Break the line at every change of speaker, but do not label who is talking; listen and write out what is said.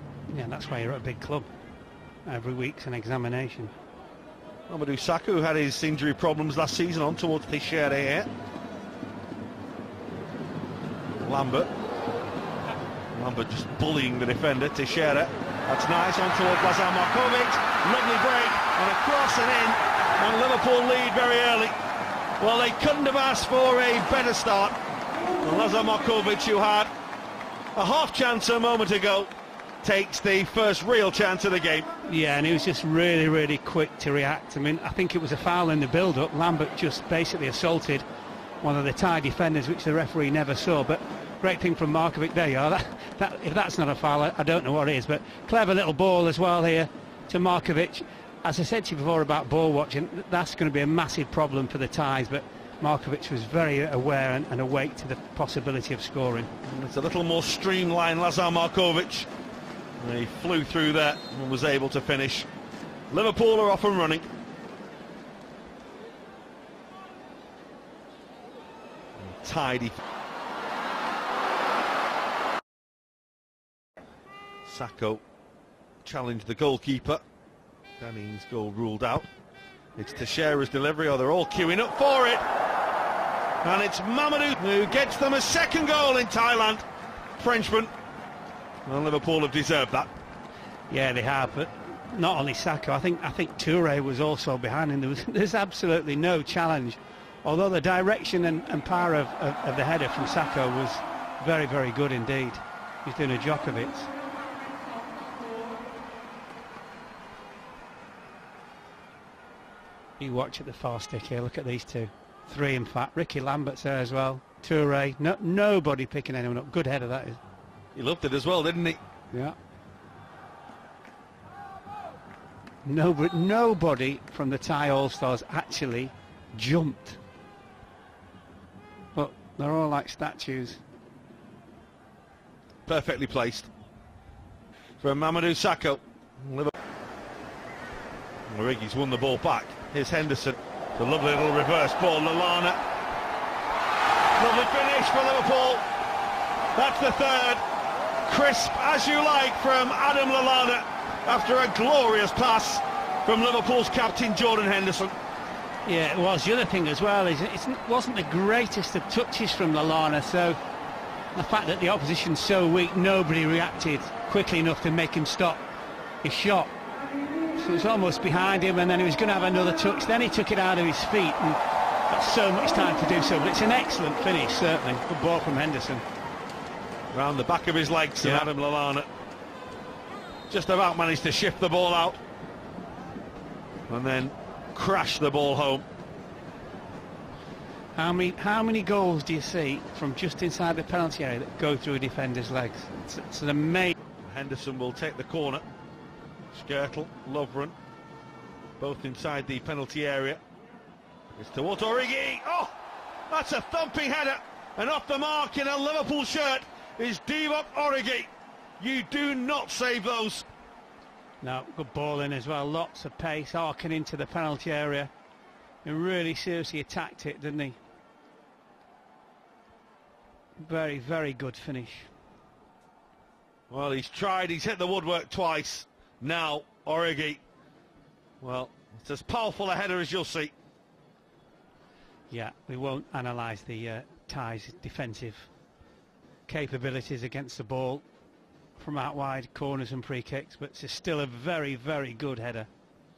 yeah, that's why you're at a big club. Every week's an examination.
Mamadou Sakho, who had his injury problems last season, on towards Teixeira here. Lambert. Lambert just bullying the defender, Teixeira. That's nice, on towards Lazar Markovic. Lovely break, and a cross and in. And Liverpool lead very early. Well, they couldn't have asked for a better start. And Lazar Markovic, who had a half chance a moment ago, takes the first real chance of the game.
Yeah, and he was just really, really quick to react. I mean, I think it was a foul in the build-up. Lambert just basically assaulted one of the Thai defenders, which the referee never saw. But great thing from Markovic. There you are. That, that, if that's not a foul, I, I don't know what is. But clever little ball as well here to Markovic. As I said to you before about ball watching, that's going to be a massive problem for the Thais. But Markovic was very aware and, and awake to the possibility of scoring.
It's a little more streamlined, Lazar Markovic. He flew through there and was able to finish. Liverpool are off and running. Tidy. Sakho challenged the goalkeeper. Danny's goal ruled out. It's Teixeira's delivery, or they're all queuing up for it. And it's Mamadou who gets them a second goal in Thailand. Frenchman. Well, Liverpool have deserved that.
Yeah, they have, but not only Sakho, I think I think Toure was also behind him. There was, there's absolutely no challenge. Although the direction and, and power of, of, of, the header from Sakho was very, very good indeed. He's doing a jock of it. You watch at the far stick here, look at these two. Three, in fact. Ricky Lambert's there as well. Toure, no, nobody picking anyone up. Good header, that is.
He loved it as well, didn't he?
Yeah. Nobody, nobody from the Thai All-Stars actually jumped. But they're all like statues.
Perfectly placed. From Mamadou Sakho. Origi's won the ball back. Here's Henderson. A lovely little reverse ball. Lallana. Lovely finish for Liverpool. That's the third. Crisp as you like from Adam Lallana after a glorious pass from Liverpool's captain Jordan Henderson.
Yeah, it was. The other thing as well is it wasn't the greatest of touches from Lallana, so the fact that the opposition's so weak, nobody reacted quickly enough to make him stop his shot. So it was almost behind him, and then he was going to have another touch. Then he took it out of his feet, and got so much time to do so. But it's an excellent finish, certainly. Good ball from Henderson.
Round the back of his legs, yeah. Adam Lallana just about managed to shift the ball out, and then crash the ball home.
How many how many goals do you see from just inside the penalty area that go through a defender's legs? It's, it's an amazing.
Henderson will take the corner. Skrtel, Lovren, both inside the penalty area. It's towards Origi. Oh, that's a thumping header. And off the mark in a Liverpool shirt is Divock Origi. You do not save those.
No, good ball in as well. Lots of pace, arcing into the penalty area. He really seriously attacked it, didn't he? Very, very good finish.
Well, he's tried. He's hit the woodwork twice. Now, Origi. Well, it's as powerful a header as you'll see.
Yeah, we won't analyse the uh, Thais defensive capabilities against the ball from out wide corners and free kicks, but it's still a very, very good header.